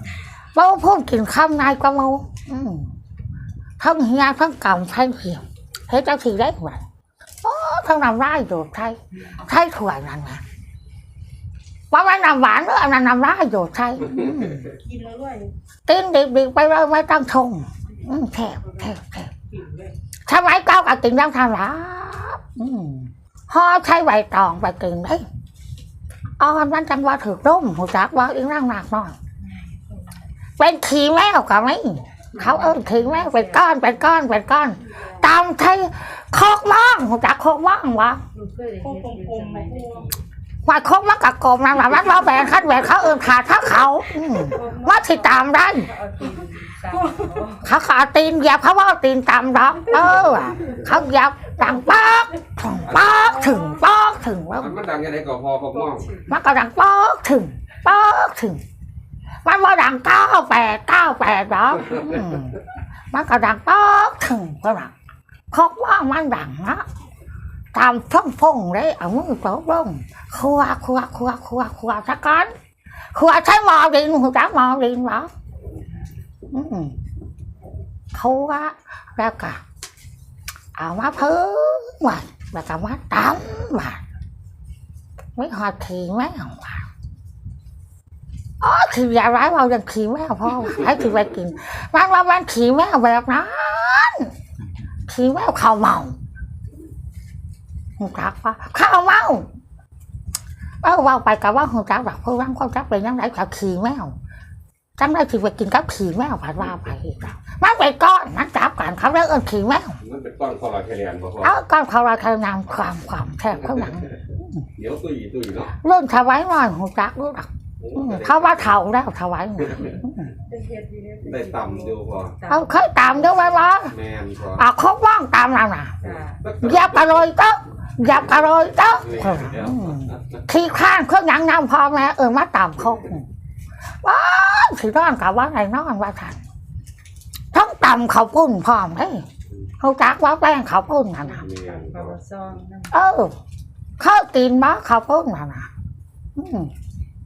บูพุ่งกินข้ามในกระมูอืมทั้งเฮียทั้งกำทั้งเหี่ยวเฮ้ยเจ้าทีได้ไหมโอ้ทั้งน้ำร้ายโดดไทยไทยถั่วนั่นนะว่ามันน้ำหวานเนอะอันนั้นน้ำร้ายโดดไทยอืมกินแล้วด้วยกินดิบๆไปเลยไม่ต้องชงอืมแทบแทบแทบทำไมเก้ากับกินยังทำร้าอืมห่อใช้ใบตองไปกินได้อ่อนมันจังว่าถือร่มหูจักว่าอีร่างหนักหน่อยเป็นขีแมวกับไม่เขาเออขี้แมวเป็นก้อนเป็นก้อนเป็นก้อน ตามใช้คอกว่างหูจักคอกว่างวะว่าคอกมันกับกลมนั่นแหละมันว่าแบนคัดแบนเขาเออขาดถ้าเขาว่าที่ตามได้ เขาขาตีนเหยียบเขาว่าตีนตามร้องเออเขาเหยียบดังป๊อกถึงป๊อกถึงป๊อกถึงแล้วมันมันดังยังไงก็พอพอมองมันก็ดังป๊อกถึงป๊อกถึง มันว่าดังเก้าแปดเก้าแปดหรอกอืมมันก็ดังป๊อกถึงก็ดังเพราะว่ามันดังนะตามช่องฟงเลยเอามือโต๊ะลงครัวครัวครัวครัวครัวสักก้อนครัวใช้หมอดินหัวจักหมอดินเหรอ อืมครัวแล้วก็เอามาเพื้นวันแล้วก็มาตำวันไม่หอดขี่แมวว่ะอ๋อขี่ยาร้ายเรายังขี่แมวพ่อให้ขี่ไปกินมันว่ามันขี่แมวแบบนั้นขี่แมวข้าวเมาหูจักว่าข้าวเมาเออว่าไปกับว่าหูจักแบบเพื่อนเขาจักเป็นยังไงกับขี่แมว จังได้ขี่ไปกินกับขี่แมวผ่านว่าไปอีกแล้วมันไปก้อนมันจับกันเขาเรียกเอินขี่แมวมันเป็นก้อนคอลลาเจนบ่พอเอาก้อนเขาเราเขานำความความแทบเขาหนังเดี๋ยวตุยตุยเนาะเรื่องถวายหน่อยหูจักรู้ดักโอ้อืมแต่ด็กเขาว่าเท่าแล้วถวายหน่อยอืมเอได้ต่ำดูพอเอาเคยตามด้วยไหมวะแมนพออะเขาว่างตามเราน่ะจ้าอย่ากระโรยเต้าอย่ากระโรยเต้าที่ข้างเครื่องยังนำพอแม่เออมาตามเขา ว้าวสินอนกับว่าไงนอนว่าทันทั้งตำเขาปุ้นพร้อมเฮ้ยเขาจักว่าแป้งเขาปุ้นน่ะนะแมนปลาซองนั่นเออเข้ากินบ้าเขาปุ้นน่ะนะอืม